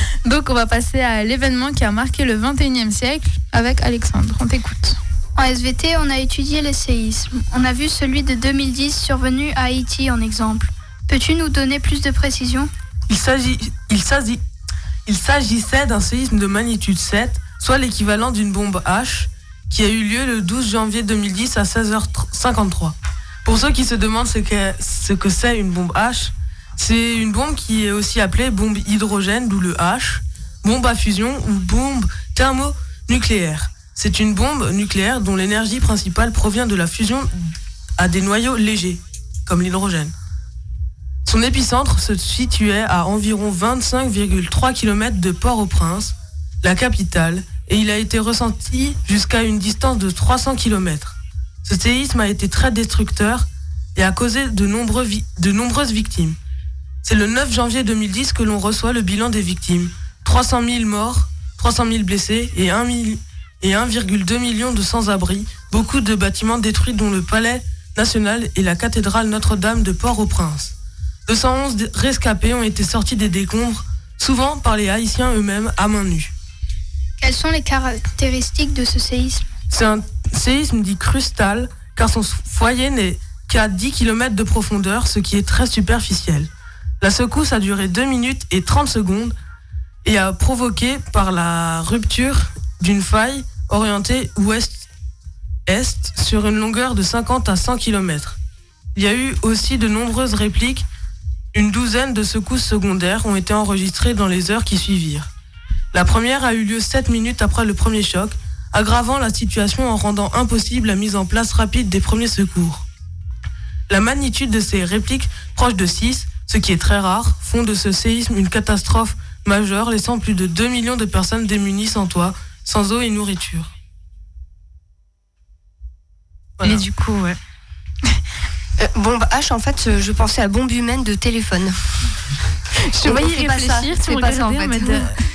Donc on va passer à l'événement qui a marqué le 21e siècle avec Alexandre. On t'écoute. En SVT, on a étudié les séismes. On a vu celui de 2010 survenu à Haïti en exemple. Peux-tu nous donner plus de précisions? Il s'agissait d'un séisme de magnitude 7, soit l'équivalent d'une bombe H, qui a eu lieu le 12 janvier 2010 à 16h53. Pour ceux qui se demandent ce que c'est une bombe H, c'est une bombe qui est aussi appelée bombe hydrogène, d'où le H, bombe à fusion ou bombe thermonucléaire. C'est une bombe nucléaire dont l'énergie principale provient de la fusion à des noyaux légers, comme l'hydrogène. Son épicentre se situait à environ 25,3 km de Port-au-Prince, la capitale, et il a été ressenti jusqu'à une distance de 300 km. Ce séisme a été très destructeur et a causé de, nombreuses victimes. C'est le 9 janvier 2010 que l'on reçoit le bilan des victimes. 300 000 morts, 300 000 blessés et 1 mille- et 1,2 million de sans-abri. Beaucoup de bâtiments détruits dont le palais national et la cathédrale Notre-Dame de Port-au-Prince. 211 dé- rescapés ont été sortis des décombres, souvent par les Haïtiens eux-mêmes à main nue. Quelles sont les caractéristiques de ce séisme? C'est un séisme dit crustal car son foyer n'est qu'à 10 km de profondeur, ce qui est très superficiel. La secousse a duré 2 minutes et 30 secondes et a provoqué par la rupture d'une faille orientée ouest-est sur une longueur de 50 à 100 km. Il y a eu aussi de nombreuses répliques. Une douzaine de secousses secondaires ont été enregistrées dans les heures qui suivirent. La première a eu lieu 7 minutes après le premier choc, aggravant la situation en rendant impossible la mise en place rapide des premiers secours. La magnitude de ces répliques proches de 6, ce qui est très rare, font de ce séisme une catastrophe majeure, laissant plus de 2 millions de personnes démunies sans toit, sans eau et nourriture. Et du coup, ouais. Euh, bombe H, en fait, euh, je pensais à bombe humaine de téléphone. Je te voyais C'est pas ça, réfléchir, tu c'est pas ça en fait. mode, euh,